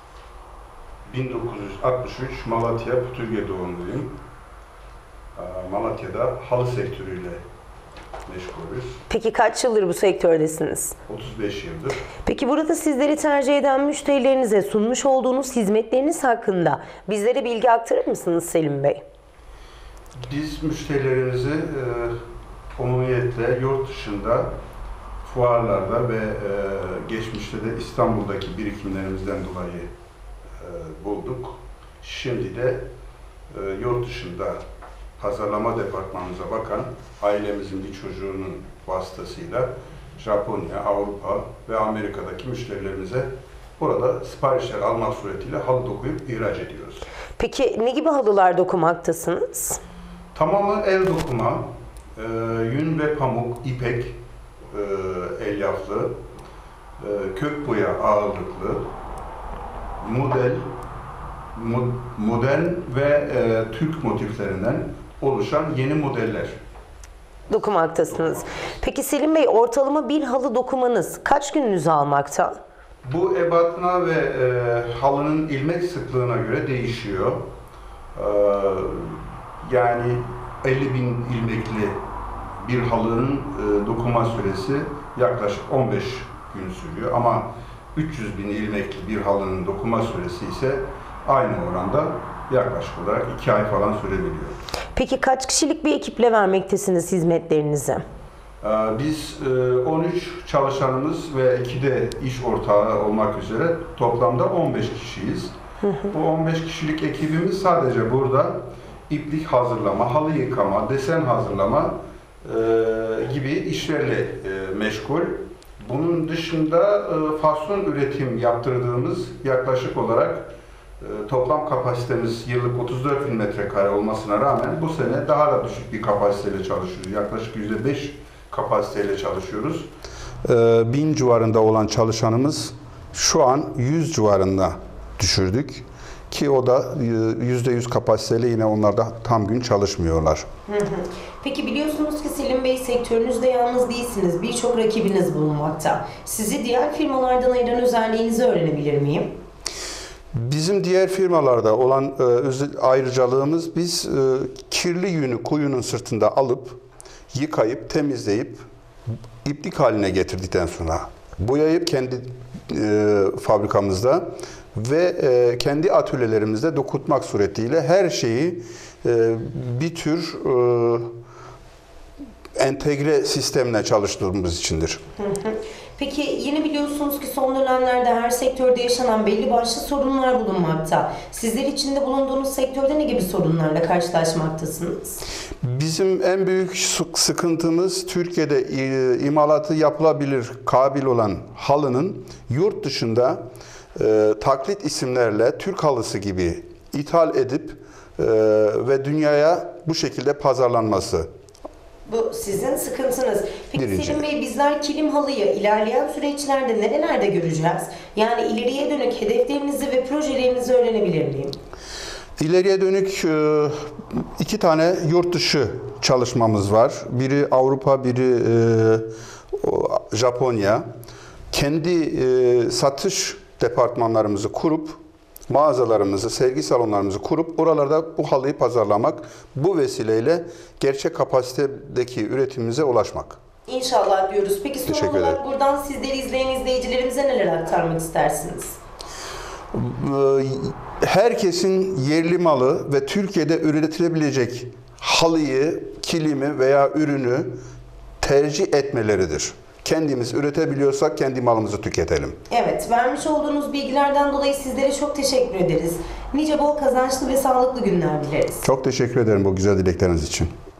1963 Malatya Pütürge doğumluyum. Aa, Malatya'da halı sektörüyle meşgulüz. Peki kaç yıldır bu sektördesiniz? 35 yıldır. Peki burada sizleri tercih eden müşterilerinize sunmuş olduğunuz hizmetleriniz hakkında bizlere bilgi aktarır mısınız Selim Bey? Biz müşterilerimizi e, umumiyetle yurt dışında fuarlarda ve e, geçmişte de İstanbul'daki birikimlerimizden dolayı e, bulduk. Şimdi de e, yurt dışında pazarlama departmanımıza bakan ailemizin bir çocuğunun vasıtasıyla Japonya, Avrupa ve Amerika'daki müşterilerimize burada siparişler almak suretiyle halı dokuyup ihraç ediyoruz. Peki ne gibi halılar dokumaktasınız? Tamamen el dokuma, e, yün ve pamuk, ipek, e, elyaflı, e, kök boya ağırlıklı, model, mo- modern ve e, Türk motiflerinden oluşan yeni modeller. Dokumaktasınız. Peki Selim Bey ortalama bir halı dokumanız kaç gününüzü almakta? Bu ebatına ve e, halının ilmek sıklığına göre değişiyor. E, yani 50 bin ilmekli bir halının e, dokuma süresi yaklaşık 15 gün sürüyor. Ama 300 bin ilmekli bir halının dokuma süresi ise aynı oranda yaklaşık olarak 2 ay falan sürebiliyor. Peki kaç kişilik bir ekiple vermektesiniz hizmetlerinizi? Ee, Biz e, 13 çalışanımız ve 2 de iş ortağı olmak üzere toplamda 15 kişiyiz. Bu 15 kişilik ekibimiz sadece burada iplik hazırlama, halı yıkama, desen hazırlama e, gibi işlerle e, meşgul. Bunun dışında e, fason üretim yaptırdığımız yaklaşık olarak e, toplam kapasitemiz yıllık 34 bin metrekare olmasına rağmen bu sene daha da düşük bir kapasiteyle çalışıyoruz. Yaklaşık %5 kapasiteyle çalışıyoruz. Ee, bin civarında olan çalışanımız şu an 100 civarında düşürdük. Ki o da e, %100 kapasiteyle yine onlar da tam gün çalışmıyorlar. Peki biliyorsunuz ki Selim Bey sektörünüzde yalnız değilsiniz. Birçok rakibiniz bulunmakta. Sizi diğer firmalardan ayıran özelliğinizi öğrenebilir miyim? Bizim diğer firmalarda olan e, ayrıcalığımız biz e, kirli yünü kuyunun sırtında alıp yıkayıp temizleyip iplik haline getirdikten sonra boyayıp kendi e, fabrikamızda ve e, kendi atölyelerimizde dokutmak suretiyle her şeyi e, bir tür e, entegre sistemle çalıştığımız içindir. Peki yine biliyorsunuz ki son dönemlerde her sektörde yaşanan belli başlı sorunlar bulunmakta. Sizler içinde bulunduğunuz sektörde ne gibi sorunlarla karşılaşmaktasınız? Bizim en büyük sık- sıkıntımız Türkiye'de e, imalatı yapılabilir kabil olan halının yurt dışında e, taklit isimlerle Türk halısı gibi ithal edip e, ve dünyaya bu şekilde pazarlanması. Bu sizin sıkıntınız. Peki Birinci. Selim Bey bizler kilim halıyı ilerleyen süreçlerde nerelerde göreceğiz? Yani ileriye dönük hedeflerinizi ve projelerinizi öğrenebilir miyim? İleriye dönük e, iki tane yurt dışı çalışmamız var. Biri Avrupa, biri e, Japonya. Kendi e, satış departmanlarımızı kurup, mağazalarımızı, sergi salonlarımızı kurup oralarda bu halıyı pazarlamak, bu vesileyle gerçek kapasitedeki üretimimize ulaşmak. İnşallah diyoruz. Peki son Teşekkür olarak ederim. buradan sizleri izleyen izleyicilerimize neler aktarmak istersiniz? Ee, herkesin yerli malı ve Türkiye'de üretilebilecek halıyı, kilimi veya ürünü tercih etmeleridir. Kendimiz üretebiliyorsak kendi malımızı tüketelim. Evet, vermiş olduğunuz bilgilerden dolayı sizlere çok teşekkür ederiz. Nice bol kazançlı ve sağlıklı günler dileriz. Çok teşekkür ederim bu güzel dilekleriniz için.